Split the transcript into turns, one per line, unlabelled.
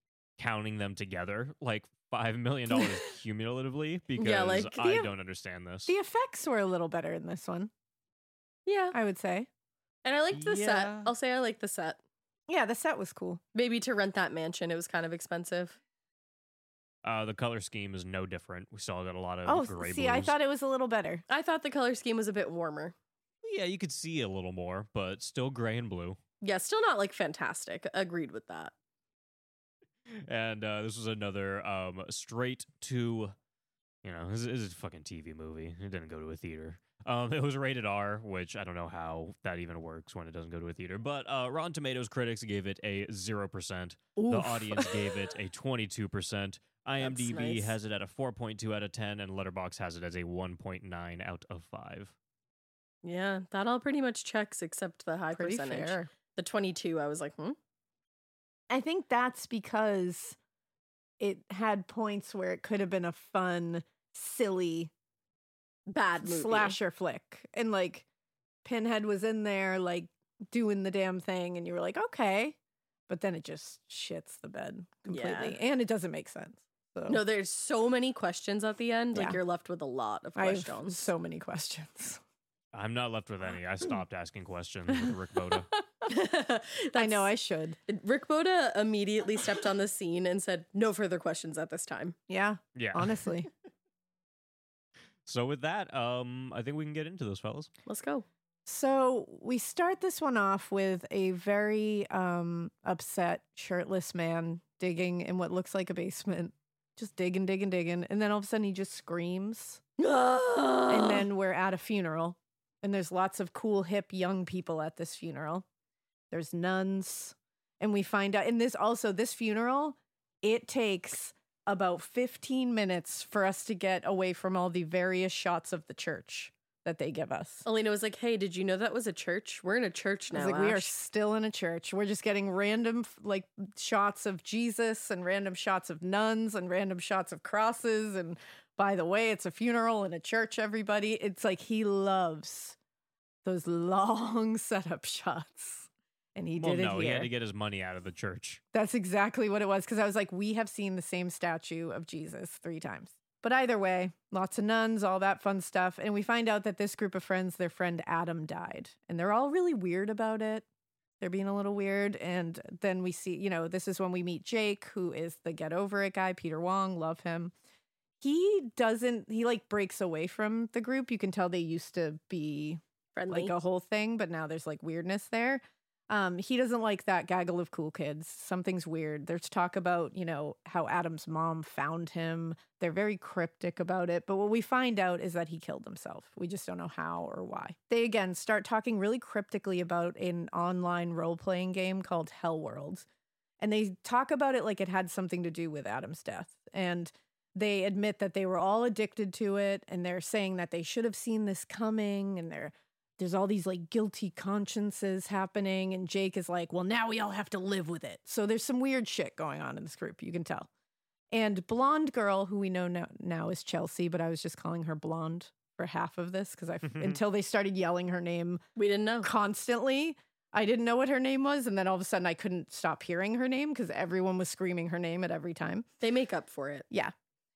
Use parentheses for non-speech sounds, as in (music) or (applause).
counting them together, like five million dollars
(laughs)
cumulatively. Because
like, the
I
eff-
don't understand this.
The effects were a little better in this one,
Yeah,
I would say.
and I liked the set.
Yeah.
I'll say I liked the set.
Yeah, the set was cool.
Maybe to rent that mansion, it was kind of expensive.
uh, the color scheme is no different. We still got a lot of
Oh,
gray.
see, I
blues.
thought it was a little better.
I thought the color scheme was a bit warmer.
Yeah, you could see a little more, but still gray and blue.
Yeah, still not like fantastic. Agreed with that.
and uh, this was another um, straight to you know this, this is a fucking tv movie it didn't go to a theater um, it was rated r which i don't know how that even works when it doesn't go to a theater but uh, rotten tomatoes critics gave it a 0% the
Oof.
audience gave it a 22% imdb
nice.
has it at a 4.2 out of 10 and letterbox has it as a 1.9 out of 5
Yeah, that all pretty much checks except the high
Pretty
percentage.
fair.
The 22, I was like, hmm?
I think that's because it had points where it could have been a fun, silly
Bad movie.
slasher flick and like pinhead was in there like doing the damn thing and you were like okay but then it just shits the bed completely
Yeah.
and it doesn't make sense so
No, there's so many questions at the end.
Yeah.
Like, you're left with a lot of
i have
questions.
so many questions
i'm not left with any
(gasps)
i stopped asking questions with rick boda
(laughs)
i know i should
Rick Boda immediately stepped on the scene and said, no further questions at this time.
yeah
yeah
(laughs)
honestly
so with that um i think we can get into this fellas
Let's go.
so we start this one off with a very um upset shirtless man digging in what looks like a basement just digging digging digging and then all of a sudden he just
(gasps)
screams and
and
then we're at a funeral and there's lots of cool hip young people at this funeral there's nuns and we find out and this also this funeral it takes about 15 minutes for us to get away from all the various shots of the church that they give us.
Alina was like, "Hey, did you know that was a church? We're in a church
I was
now.
like, we are (laughs)
Ash."
still in a church. We're just getting random f- like shots of Jesus and random shots of nuns and random shots of crosses. And by the way, it's a funeral in a church, everybody. It's like he loves those (laughs) long setup shots. And he
well,
did
no,
it
he
here.
had to get his money out of the church.
That's exactly what it was. Cause I was like, we have seen the same statue of Jesus three times. But either way, lots of nuns, all that fun stuff. And we find out that this group of friends, their friend Adam died. And they're all really weird about it. They're being a little weird. And then we see, you know, this is when we meet Jake, who is the get over it guy, Peter Wong, love him. He doesn't, he like breaks away from the group. You can tell they used to be
friendly.
like a whole thing, but now there's like weirdness there. Um, he doesn't like that gaggle of cool kids. Something's weird. There's talk about, you know, how Adam's mom found him. They're very cryptic about it. But what we find out is that he killed himself. We just don't know how or why. They again start talking really cryptically about an online role playing game called Hell World. And they talk about it like it had something to do with Adam's death. And they admit that they were all addicted to it. And they're saying that they should have seen this coming. And they're there's all these like guilty consciences happening and jake is like well now we all have to live with it so there's some weird shit going on in this group you can tell and blonde girl who we know now, now is chelsea but i was just calling her blonde for half of this because i until they started yelling her name
Mm-hmm. we didn't know.
constantly i didn't know what her name was and then all of a sudden i couldn't stop hearing her name because everyone was screaming her name at every time
They make up for it.
yeah.